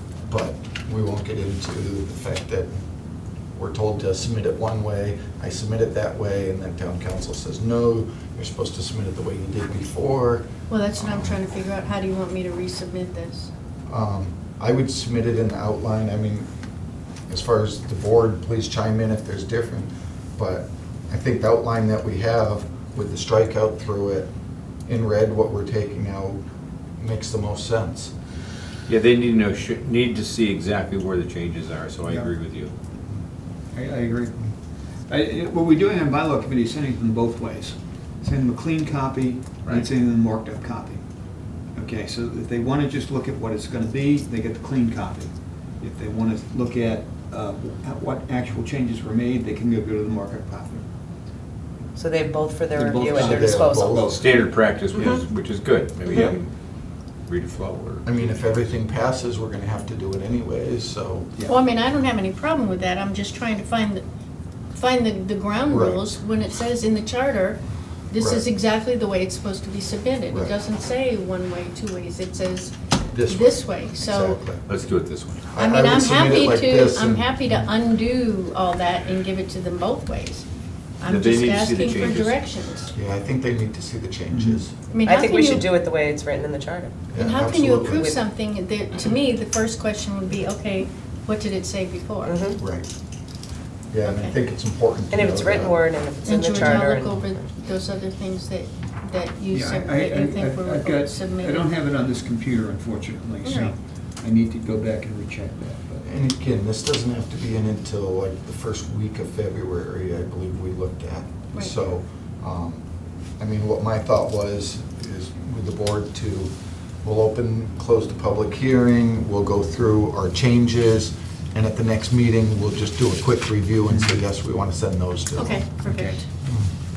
but we won't get into the fact that we're told to submit it one way, I submit it that way, and then town council says, no, you're supposed to submit it the way you did before. Well, that's what I'm trying to figure out, how do you want me to resubmit this? Um, I would submit it in the outline, I mean, as far as the board, please chime in if there's different, but I think the outline that we have with the strikeout through it, in red, what we're taking out, makes the most sense. Yeah, they need to know, should- need to see exactly where the changes are, so I Yeah. agree with you. I, I agree. I- I- What we're doing on bylaw committee is sending them both ways. Sending them a clean copy and Right. sending them a marked up copy. Okay, so if they want to just look at what it's going to be, they get the clean copy. If they want to look at uh, at what actual changes were made, they can go go to the markup copy. So they have both for their They're both- review at so their they have disposal. both. Standard practice, which is, Mhm. which is good, maybe Yeah. um, read a flow or. I mean, if everything passes, we're gonna have to do it anyways, so. Yeah. Well, I mean, I don't have any problem with that, I'm just trying to find, the find the, the ground Right. rules when it says in the charter, this is Right. exactly the way it's supposed to be submitted. It Right. doesn't say one way, two ways, it says This way. this way, so. Exactly. Let's do it this way. I- I I mean, would I'm submit it happy like to, this I'm and- happy to undo all that and give it to them both ways. I'm But they just need to see the asking for changes. directions. Yeah, I think they need to see the changes. I mean, I how think can we you- should do it the way it's written in the charter. Yeah, Mm-hmm. And how can you absolutely. approve something that, to me, the first question would be, okay, what did it say before? Mhm. Right. Yeah, and I Okay. think it's important to And if know it's written that. word and if it's in And the George, I'll charter. look over and- those other things that, that you Yeah, said, I- that you I- think I- I've were got- I submitted. don't have it on this computer unfortunately, so Right. I need to go back and recheck that. And again, this doesn't have to be in until like the first week of February, I believe we looked at. Right. So, um, I mean, what my thought was, is with the board to, we'll open, close the public hearing, we'll go through our changes, and at the next meeting, we'll just do a quick review and say, yes, we want to send those to. them. Okay, perfect. Okay.